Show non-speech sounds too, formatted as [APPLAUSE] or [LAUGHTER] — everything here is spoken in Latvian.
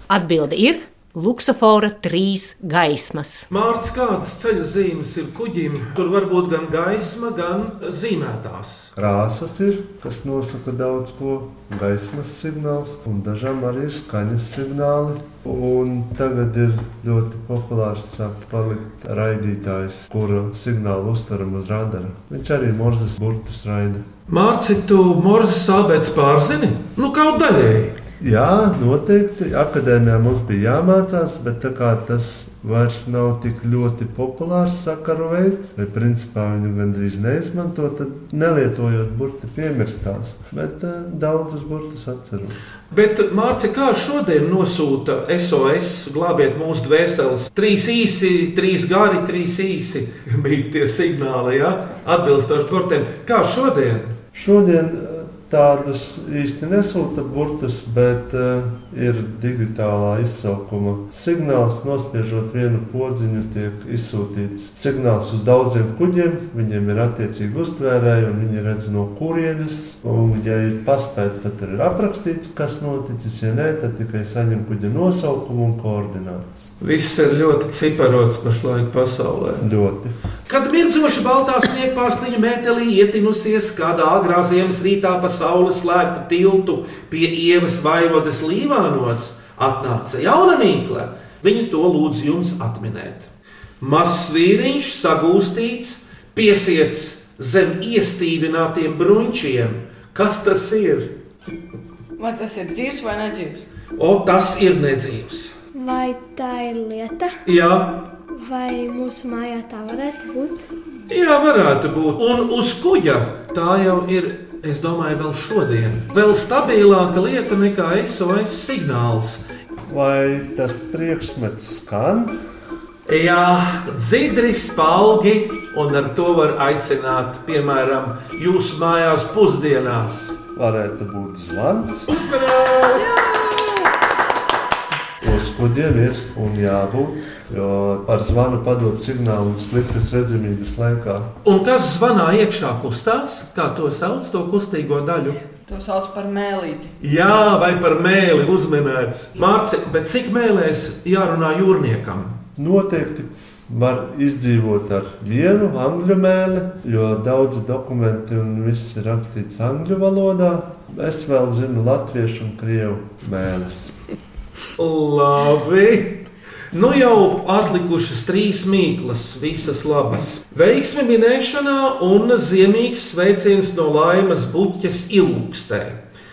Atbilde ir Luksafora trīs gaismas. Mārcis, kādas ceļa zīmes ir kuģim? Tur var būt gan gaisma, gan eh, zīmētās. Krāsas ir, kas nosaka daudz ko, gaismas signāls, un dažām arī ir skaņas signāli. Un tagad ir ļoti populārs sākt palikt raidītājs, kura signālu uztveram uz radara. Viņš arī morzes burtus raida. Mārcis, tu Morzes abēdz pārzini? Nu, kaut daļēji. Jā, noteikti. Akadēmijā mums bija jāmācās, bet tā kā tas vairs nav tik ļoti populārs sakaru veids, vai principā viņu gandrīz neizmanto, tad nelietojot burti piemirstās. Bet eh, daudzus burtus atceros. Bet, Mārci, kā šodien nosūta SOS, glābiet mūsu dvēseles? Trīs īsi, trīs gari, trīs īsi [LAUGHS] bija tie signāli, ja? atbilstoši portiem. Kā šodien? Šodien eh, tādus īsti nesūta burtus, bet uh, ir digitālā izsaukuma signāls. Nospiežot vienu podziņu, tiek izsūtīts signāls uz daudziem kuģiem. Viņiem ir attiecīgi uztvērēji, un viņi redz no kurienes. Un, ja ir paspēts, tad tur ir aprakstīts, kas noticis. Ja nē, tad tikai saņem kuģa nosaukumu un koordinātas. Viss ir ļoti ciparots pašlaik pasaulē. Ļoti. Kad mirdzoša baltā sniegpārsliņa metelī ietinusies kādā agrā ziemas rītā pa saules slēgtu tiltu pie ievas vaivodas līvānos, atnāca jauna mīkla. Viņa to lūdz jums atminēt. Mazs vīriņš sagūstīts, piesiets zem iestīvinātiem brunčiem. Kas tas ir? Vai tas ir dzīves vai nedzīves? O, tas ir nedzīvs. Vai tā ir lieta, Jā, vai mūsu mājā tā varētu būt? Jā, varētu būt. Un uz kuģa tā jau ir. Es domāju, vēl šodien. Vēl stabilāka lieta nekā SOS signāls. Vai tas priekšmets skan? Jā, dzidri, spalgi, un ar to var aicināt, piemēram, jūsu mājās pusdienās. Varētu būt zvans. Uzmanīgi! Uz kuģiem ir un jābūt. Jo ar zvanu padod signālu un sliktas redzamības laikā. Un kas zvanā iekšā kustās, kā to sauc, to kustīgo daļu? To sauc par mēlīti. Jā, vai par mēli uzmanēts. Mārcis, bet cik mēlēs jārunā jūrniekam? Noteikti var izdzīvot ar vienu angļu mēli, jo daudzi dokumenti un viss ir rakstīts angļu valodā. Es vēl zinu latviešu un krievu mēlis. Labi. Nu jau atlikušas trīs mīklas, visas labas. Veiksmi minēšanā un ziemīgs sveiciens no laimas buķes ilūkstē.